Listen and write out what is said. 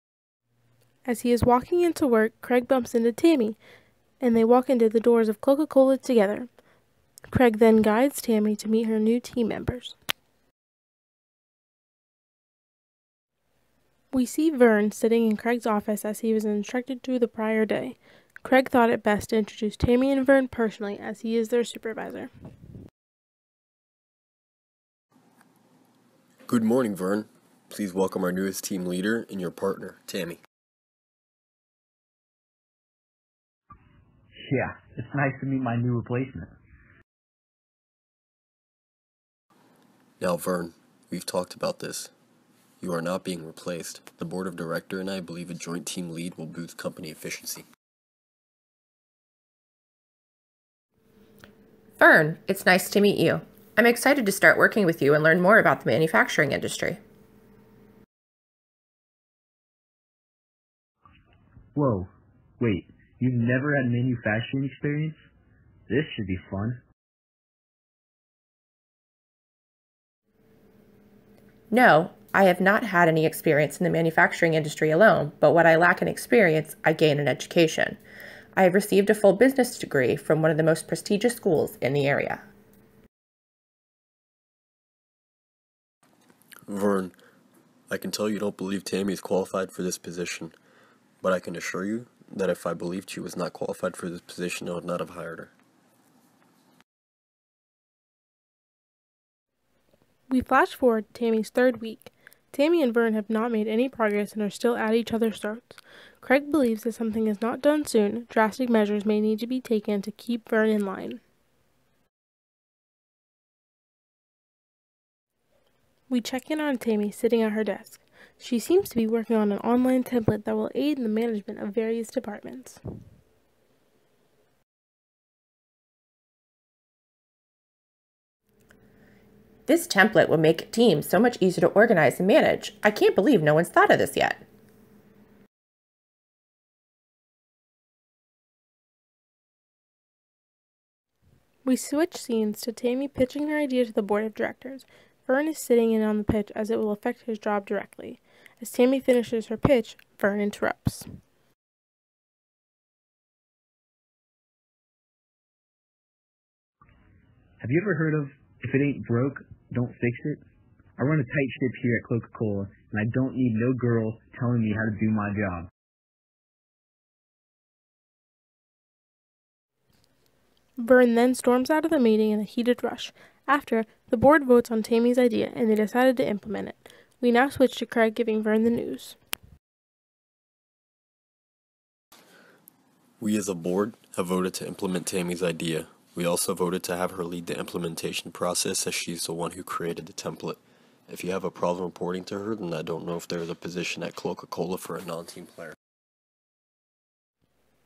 As he is walking into work, Craig bumps into Tammy, and they walk into the doors of Cloaca-Cola together. Craig then guides Tammy to meet her new team members. We see Vern sitting in Craig's office as he was instructed to the prior day. Craig thought it best to introduce Tammy and Vern personally as he is their supervisor. Good morning, Vern. Please welcome our newest team leader and your partner, Tammy. Yeah, it's nice to meet my new replacement. Now, Vern, we've talked about this. You are not being replaced. The board of director and I believe a joint team lead will boost company efficiency. Vern, it's nice to meet you. I'm excited to start working with you and learn more about the manufacturing industry. Whoa, wait, you've never had manufacturing experience? This should be fun. No, I have not had any experience in the manufacturing industry alone, but what I lack in experience, I gain in education. I have received a full business degree from one of the most prestigious schools in the area. Vern, I can tell you don't believe Tammy is qualified for this position, but I can assure you that if I believed she was not qualified for this position, I would not have hired her. We flash forward to Tammy's third week. Tammy and Vern have not made any progress and are still at each other's throats. Craig believes that something is not done soon, drastic measures may need to be taken to keep Vern in line. We check in on Tammy sitting at her desk. She seems to be working on an online template that will aid in the management of various departments. This template will make teams so much easier to organize and manage. I can't believe no one's thought of this yet. We switch scenes to Tammy pitching her idea to the board of directors. Vern is sitting in on the pitch as it will affect his job directly. As Tammy finishes her pitch, Vern interrupts. Have you ever heard of if it ain't broke, don't fix it? I run a tight ship here at Cloaca-Cola, and I don't need no girl telling me how to do my job. Vern then storms out of the meeting in a heated rush. After, the board votes on Tammy's idea and they decided to implement it. We now switch to Craig giving Vern the news. We as a board have voted to implement Tammy's idea. We also voted to have her lead the implementation process as she's the one who created the template. If you have a problem reporting to her, then I don't know if there's a position at Cloaca-Cola for a non-team player.